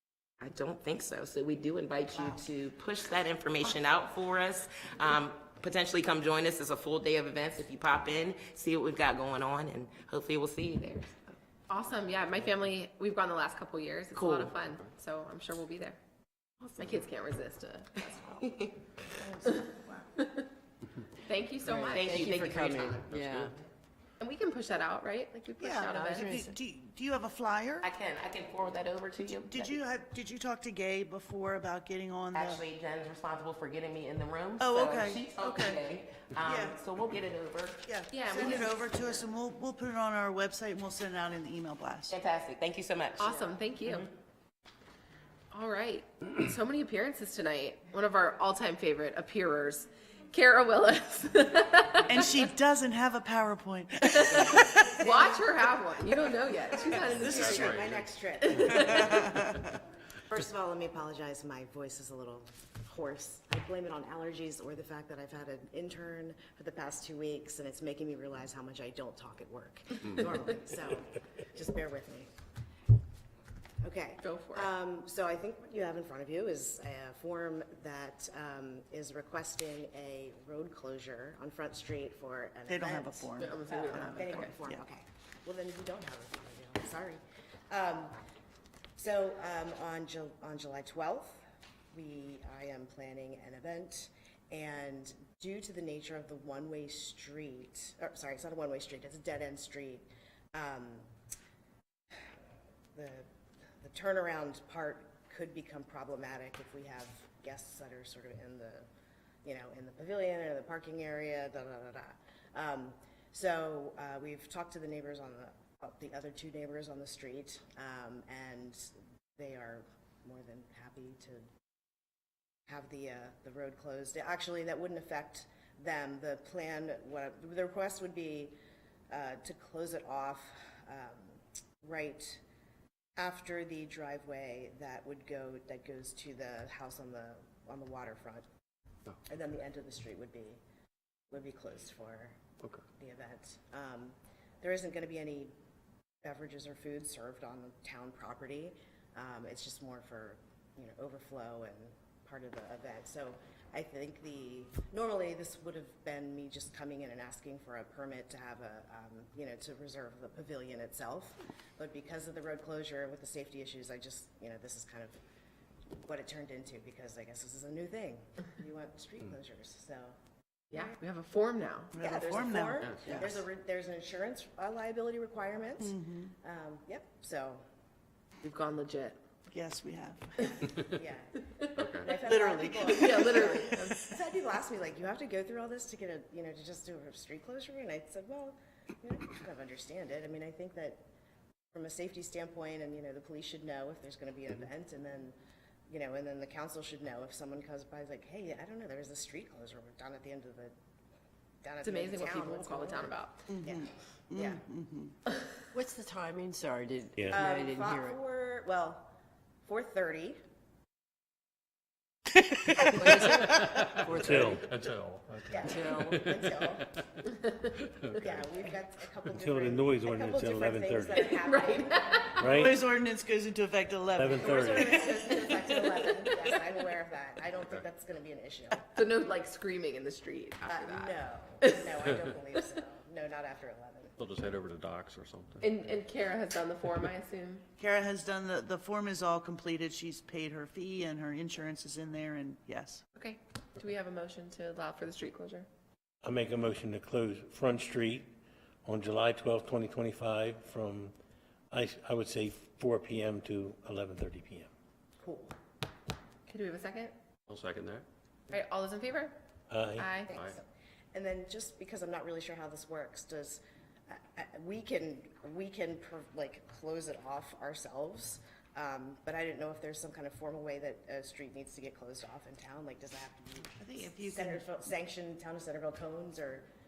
I don't think so. So we do invite you to push that information out for us. Um, potentially come join us. It's a full day of events. If you pop in, see what we've got going on and hopefully we'll see you there. Awesome. Yeah, my family, we've gone the last couple years. It's a lot of Cool. fun. So I'm sure we'll be there. My kids can't resist. A festival. Thank you so much. Thank you, thank you for your time. Yeah. And we can push that out, right? Like we pushed out I was events. gonna Do, do, do you have a flyer? I can, I can forward that over to you. Did you have, did you talk to Gabe before about getting on the? Actually, Jen's responsible for getting me in the room. Oh, so okay, she told me okay. today. Um, Yeah. so we'll get it over. Yeah, Yeah, we send it can- over to us and we'll, we'll put it on our website and we'll send it out in the email blast. Fantastic. Thank you so much. Awesome. Thank you. Mm-hmm. All right. So many appearances tonight. One of our all-time favorite appearers, Kara Willis. And she doesn't have a PowerPoint. Watch her have one. You don't know yet. She's not in the This is area. my next trip. First of all, let me apologize, my voice is a little hoarse. I blame it on allergies or the fact that I've had an intern for the past two weeks, and it's making me realize how much I don't talk at work normally, so just bear with me. Okay. Go for it. Um, So I think what you have in front of you is a form that um, is requesting a road closure on Front Street for an event. They don't have a form. Oh, They don't have a form, okay. Well, then you don't have a form, you know, sorry. Um, So um, on Ju- on July 12th, we, I am planning an event, and due to the nature of the one-way street, or, sorry, it's not a one-way street, it's a dead-end street, um, the, the turnaround part could become problematic if we have guests that are sort of in the, you know, in the pavilion or the parking area, da, da, da, da. Um, so, uh, we've talked to the neighbors on the, uh, the other two neighbors on the street, um, and they are more than happy to have the, uh, the road closed. Actually, that wouldn't affect them. The plan, what, the request would be, uh, to close it off, um, right after the driveway that would go, that goes to the house on the, on the waterfront. And then the end of the street would be, would be closed for the event. Um, there isn't gonna be any beverages or food served on town property. Um, it's just more for, you know, overflow and part of the event. So I think the, normally this would have been me just coming in and asking for a permit to have a, um, you know, to reserve the pavilion itself. But because of the road closure with the safety issues, I just, you know, this is kind of what it turned into because I guess this is a new thing. You want street closures, so. Yeah, we have a form now. We have Yeah, a there's a form now. form, Yes. Mm-hmm. there's a, re- there's an insurance uh, liability requirement. Um, Yep, so, We've gone legit. Yes, we have. yeah. And I've had a lot of Literally. people- Yeah, literally. I've had people ask me, like, you have to go through all this to get a, you know, to just do a street closure? And I said, well, you know, I kind of understand it. I mean, I think that from a safety standpoint, and, you know, the police should know if there's going to be an Mm-hmm. event, and then, you know, and then the council should know if someone comes by, is like, hey, I don't know, there was a street closure down at the end of the, down at It's the end of amazing town. what people will What's call the going town on?" about. Yeah, Mm-hmm. yeah. What's the timing? Sorry, did, Yeah. no, I didn't Fought hear it. for- well, four thirty. Till. Until, okay. Yeah. Until. Yeah, we've got a couple Until the different- noise a ordinance couple at different things that are happening. right? Noise ordinance goes into effect eleven. 11:30. Noise ordinance goes into effect at 11. Yes, I'm aware of that. I don't think that's gonna be an issue. Uh, So no like screaming in the street Uh, after no, that. no, I don't believe so. No, not after eleven. They'll just head over to docks or something. And, and Kara has done the form, I assume. Kara has done the, the form is all completed. She's paid her fee and her insurance is in there and yes. Okay. Do we have a motion to allow for the street closure? I make a motion to close Front Street on July twelfth, twenty twenty-five, from, I, I would say four PM to eleven thirty PM. Cool. Okay, do we have a second? I'll second that. All right, all those in favor? Aye. Aye. Aye. And then just because I'm not really sure how this works, does, I- I- we can, we can per- like close it off ourselves. Um, But I didn't know if there's some kind of formal way that a street needs to get closed off in town, like does it have to be? I think if you can- Um, Centerville, sanctioned town of Centerville cones or,